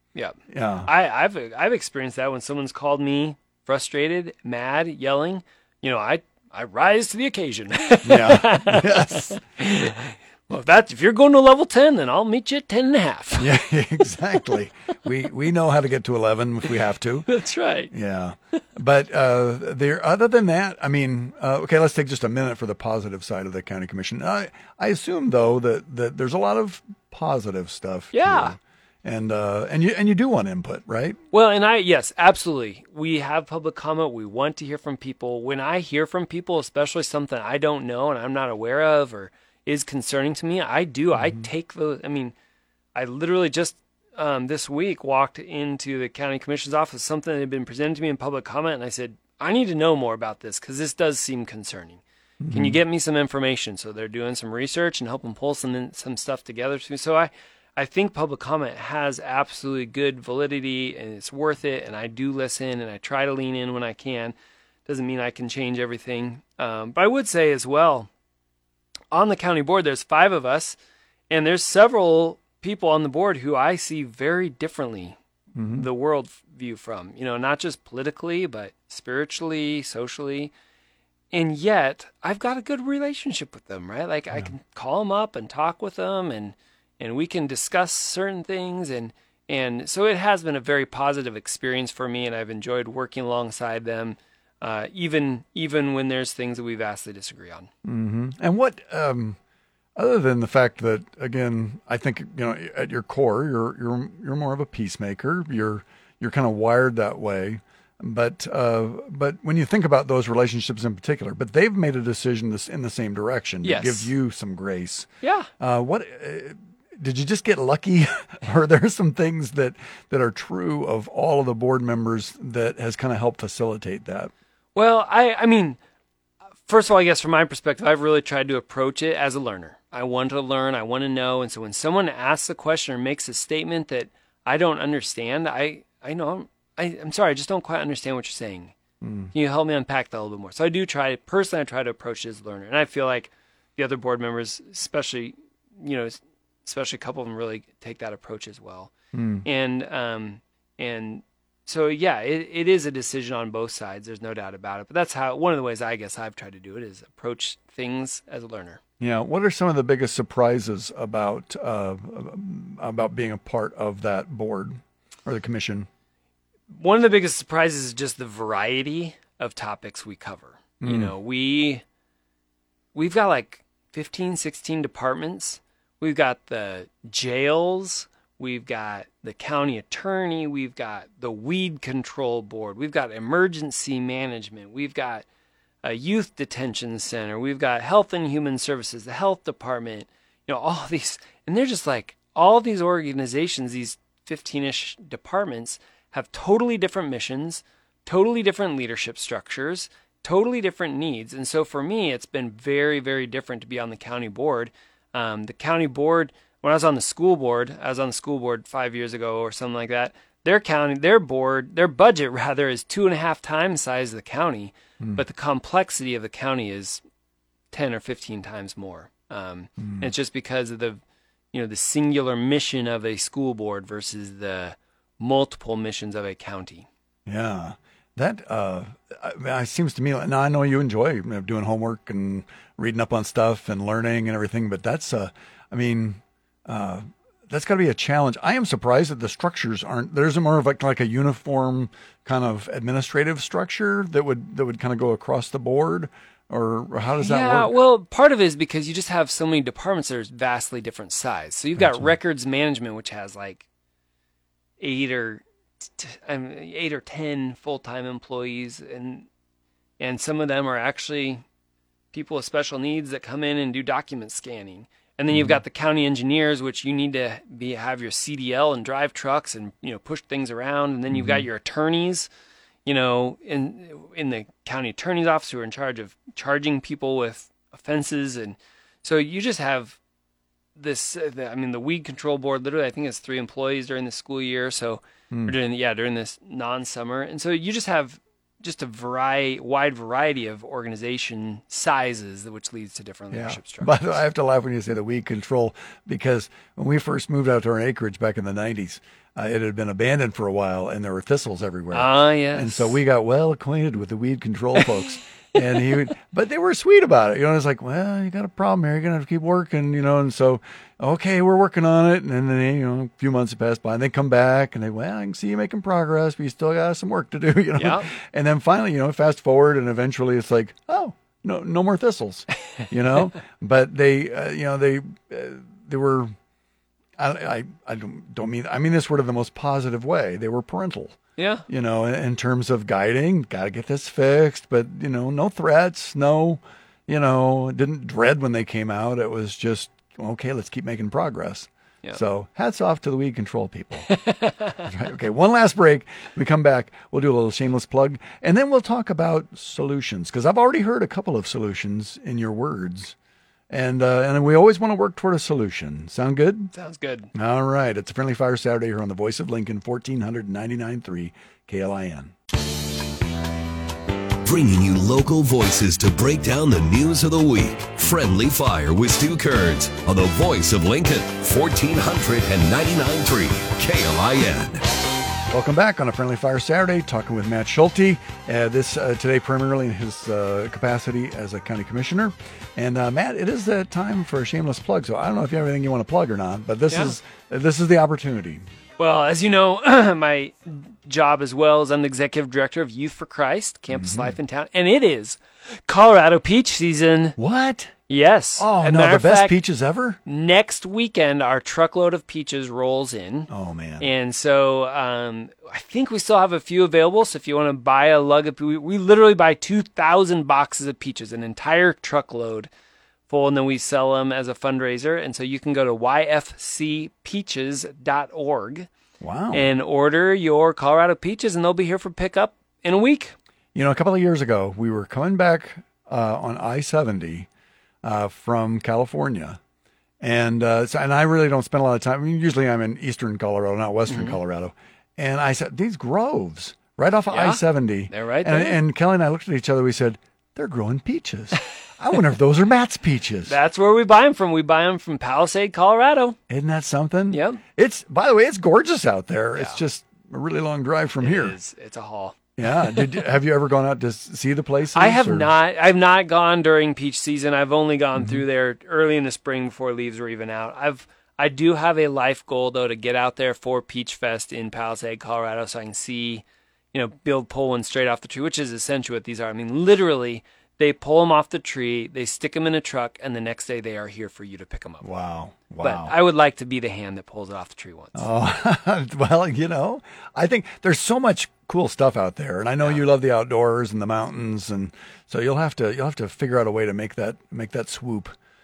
Yep. Yeah. I, I've I've experienced that when someone's called me frustrated, mad, yelling. You know, I I rise to the occasion. Yeah. yes. well, if that if you're going to level ten, then I'll meet you at ten and a half. Yeah. Exactly. we we know how to get to eleven if we have to. That's right. Yeah, but uh, there. Other than that, I mean, uh, okay. Let's take just a minute for the positive side of the county commission. I I assume though that that there's a lot of positive stuff. Yeah. here. And uh, and you and you do want input, right? Well, and I yes, absolutely. We have public comment. We want to hear from people. When I hear from people, especially something I don't know and I'm not aware of or is concerning to me, I do. I take those. I mean, I literally just um, this week walked into the county commission's office, something that had been presented to me in public comment, and I said, I need to know more about this because this does seem concerning. Can you get me some information? So they're doing some research and helping pull some some stuff together. To me. So I, I think public comment has absolutely good validity and it's worth it. And I do listen and I try to lean in when I can. Doesn't mean I can change everything, um, but I would say as well. On the county board, there's five of us, and there's several people on the board who I see very differently the world view from. You know, not just politically, but spiritually, socially and yet I've got a good relationship with them, right? Like I can call them up and talk with them, and and we can discuss certain things, and and so it has been a very positive experience for me, and I've enjoyed working alongside them, uh, even even when there's things that we vastly disagree on. And what, um, other than the fact that, again, I think you know, at your core, you're you're you're more of a peacemaker. You're you're kind of wired that way. But uh, but when you think about those relationships in particular, but they've made a decision this in the same direction to Yes. give you some grace. Yeah. Uh, what uh, did you just get lucky? or are there some things that that are true of all of the board members that has kind of helped facilitate that? Well, I I mean, first of all, I guess from my perspective, I've really tried to approach it as a learner. I want to learn, I want to know, and so when someone asks a question or makes a statement that I don't understand, I I know I'm, I, I'm sorry, I just don't quite understand what you're saying. Hmm. Can you help me unpack that a little bit more? So I do try personally. I try to approach it as a learner, and I feel like the other board members, especially you know, especially a couple of them, really take that approach as well. And um and so yeah, it, it is a decision on both sides. There's no doubt about it. But that's how one of the ways I guess I've tried to do it is approach things as a learner. Yeah. What are some of the biggest surprises about uh, about being a part of that board or the commission? One of the biggest surprises is just the variety of topics we cover. You know, we we've got like 15, 16 departments. We've got the jails, we've got the county attorney, we've got the weed control board, we've got emergency management, we've got a youth detention center, we've got health and human services, the health department, you know, all these and they're just like all these organizations, these 15ish departments have totally different missions, totally different leadership structures, totally different needs. And so for me, it's been very, very different to be on the county board. Um, the county board, when I was on the school board, I was on the school board five years ago or something like that. Their county, their board, their budget rather is two and a half times the size of the county, but the complexity of the county is 10 or 15 times more. Um, and it's just because of the, you know, the singular mission of a school board versus the multiple missions of a county. Yeah. That uh, I- it seems to me. Now I know you enjoy doing homework and reading up on stuff and learning and everything, but that's uh, I mean, uh, that's got to be a challenge. I am surprised that the structures aren't. There's a more of like like a uniform kind of administrative structure that would that would kind of go across the board, or, how does that yeah, work? well, part of it is because you just have so many departments that are vastly different size. So you've got records management, which has like eight or t- um, eight or ten full time employees, and and some of them are actually people with special needs that come in and do document scanning. And then you've got the county engineers, which you need to be have your CDL and drive trucks and you know push things around. And then you've got your attorneys, you know, in in the county attorney's office who are in charge of charging people with offenses. And so you just have this. uh, the- I mean, the weed control board literally, I think it's three employees during the school year. So or during yeah during this non-summer, and so you just have just a variety, wide variety of organization sizes, which leads to different leadership By structures. the way, I have to laugh when you say the weed control because when we first moved out to our acreage back in the 90s, uh, it had been abandoned for a while and there were thistles everywhere. Ah, yes. And so we got well acquainted with the weed control folks. and he would, but they were sweet about it. You know, it's like, well, you got a problem here. You're going to have to keep working, you know. And so, okay, we're working on it. And then, you know, a few months have passed by and they come back and they, well, I can see you making progress, but you still got some work to do, you know. Yep. And then finally, you know, fast forward and eventually it's like, oh, no, no more thistles, you know. but they, uh, you know, they, uh, they were, I, I, I don't, don't mean, I mean this word in the most positive way. They were parental yeah. you know, in, in terms of guiding, got to get this fixed, but you know, no threats, no, you know, didn't dread when they came out. It was just okay. Let's keep making progress. Yeah. So hats off to the weed control people. right, okay, one last break. We come back. We'll do a little shameless plug, and then we'll talk about solutions because I've already heard a couple of solutions in your words, and uh, and we always want to work toward a solution. Sound good? Sounds good. All right. It's a Friendly Fire Saturday here on the Voice of Lincoln, 1499.3 KLIN. Bringing you local voices to break down the news of the week. Friendly Fire with Stu Kerns on the Voice of Lincoln, 1499.3 KLIN. Welcome back on a Friendly Fire Saturday, talking with Matt Schulte. Uh, this uh, today, primarily in his uh, capacity as a county commissioner. And uh, Matt, it is the time for a shameless plug. So I don't know if you have anything you want to plug or not, but this Yeah. is this is the opportunity. Well, as you know, my job as well is I'm the executive director of Youth for Christ, Campus Mm-hmm. Life in Town, and it is Colorado Peach season. What? Yes. Oh As no, the best fact, peaches ever. Next weekend, our truckload of peaches rolls in. Oh man. And so um, I think we still have a few available. So if you want to buy a lug of, we, we literally buy 2,000 boxes of peaches, an entire truckload full, and then we sell them as a fundraiser. And so you can go to yfcpeaches.org wow. and order your Colorado peaches, and they'll be here for pickup in a week. You know, a couple of years ago, we were coming back uh, on I seventy uh, from California, and uh, so, and I really don't spend a lot of time. I mean, usually, I'm in eastern Colorado, not western Colorado. And I said, these groves right off of Mm-hmm. Yeah, I seventy, they're right and, there. and Kelly and I looked at each other. We said, they're growing peaches. I wonder if those are Matt's peaches. That's where we buy them from. We buy them from Palisade, Colorado. Isn't that something? Yep. It's by the way, it's gorgeous out there. It's just a really long drive from here. It is. It's a haul. Yeah. Did you, have you ever gone out to see the places? I have or- not. I've not gone during peach season. I've only gone Mm-hmm. through there early in the spring before leaves were even out. I've I do have a life goal though to get out there for Peach Fest in Palisade, Colorado, so I can see, you know, build pull one straight off the tree, which is essentially what these are. I mean, literally, they pull them off the tree, they stick them in a truck, and the next day they are here for you to pick them up. Wow. Wow. But I would like to be the hand that pulls it off the tree once. Oh, well, you know, I think there's so much cool stuff out there, and I know you love the outdoors and the mountains, and so you'll have to you'll have to figure out a way to make that make that swoop